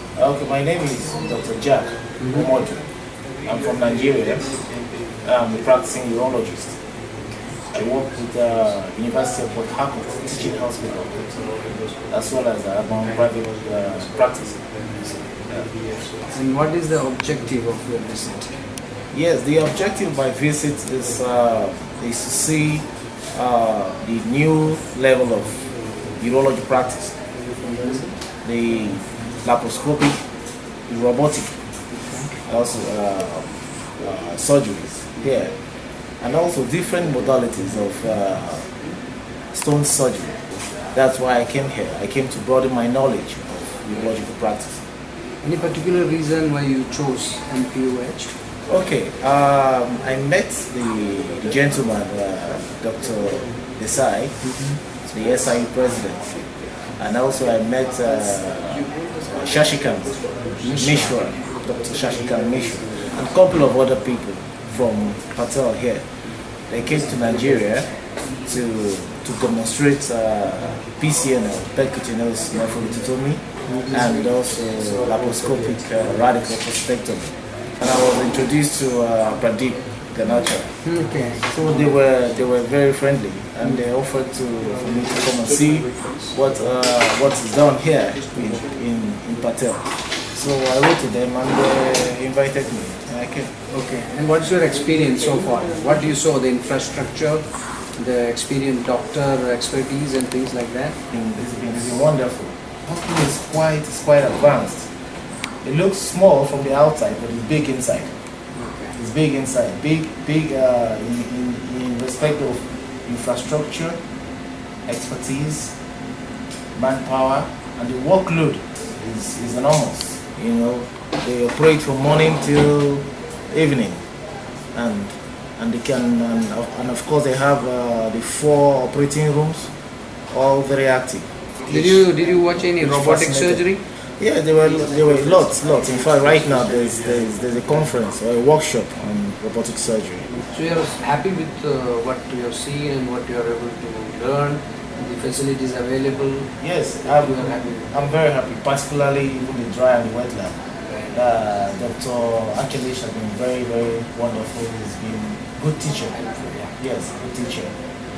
Okay, my name is Dr. Jack Omodu. I'm from Nigeria. I'm a practicing urologist. I work with the University of Port Harcourt Teaching Hospital as well as uh, my private uh, practice. And what is the objective of your visit? Yes, the objective of my visit is, uh, is to see uh, the new level of urology practice, the laparoscopic, the robotic, also uh, uh, surgeries here, and also different modalities of uh, stone surgery. That's why I came here. I came to broaden my knowledge of urological practice. Any particular reason why you chose MPUH? Okay, um, I met the, the gentleman, uh, Dr. Desai, the SIU president, and also I met uh, Shashikant Mishra, Dr. Shashikant Mishra, and a couple of other people from Patel here. They came to Nigeria to to demonstrate uh, PCN, percutaneous nephrotomy, and also laparoscopic uh, radical prostatectomy and I was introduced to uh, Pradeep Ganacha. Okay. So they were they were very friendly, and they offered to for me to come and see what uh, what is done here in, in in Patel. So I wrote to them, and they invited me, and I came. Okay. And what's your experience so far? What do you saw? The infrastructure, the experienced doctor expertise and things like that? It's been, it's been wonderful. Hospital is quite is quite advanced. It looks small from the outside, but it's big inside. It's big inside, big, big uh, in, in, in respect of infrastructure, expertise, manpower, and the workload is, is enormous. You know, they operate from morning till evening, and and they can and, of- and of course they have uh, the four operating rooms, all very active. Did you did you watch any robotic surgery? Yeah, there were there were lots, lots. In fact, right now there's there's, there's a conference or a workshop on robotic surgery. So you're happy with uh, what you have seen and what you are able to learn, the facilities available. Yes, I'm, You are happy. I'm very happy, particularly even the dry and wet lab. Right. Uh, Dr. Akelish has been very, very wonderful. He's been good teacher. Yes, good teacher.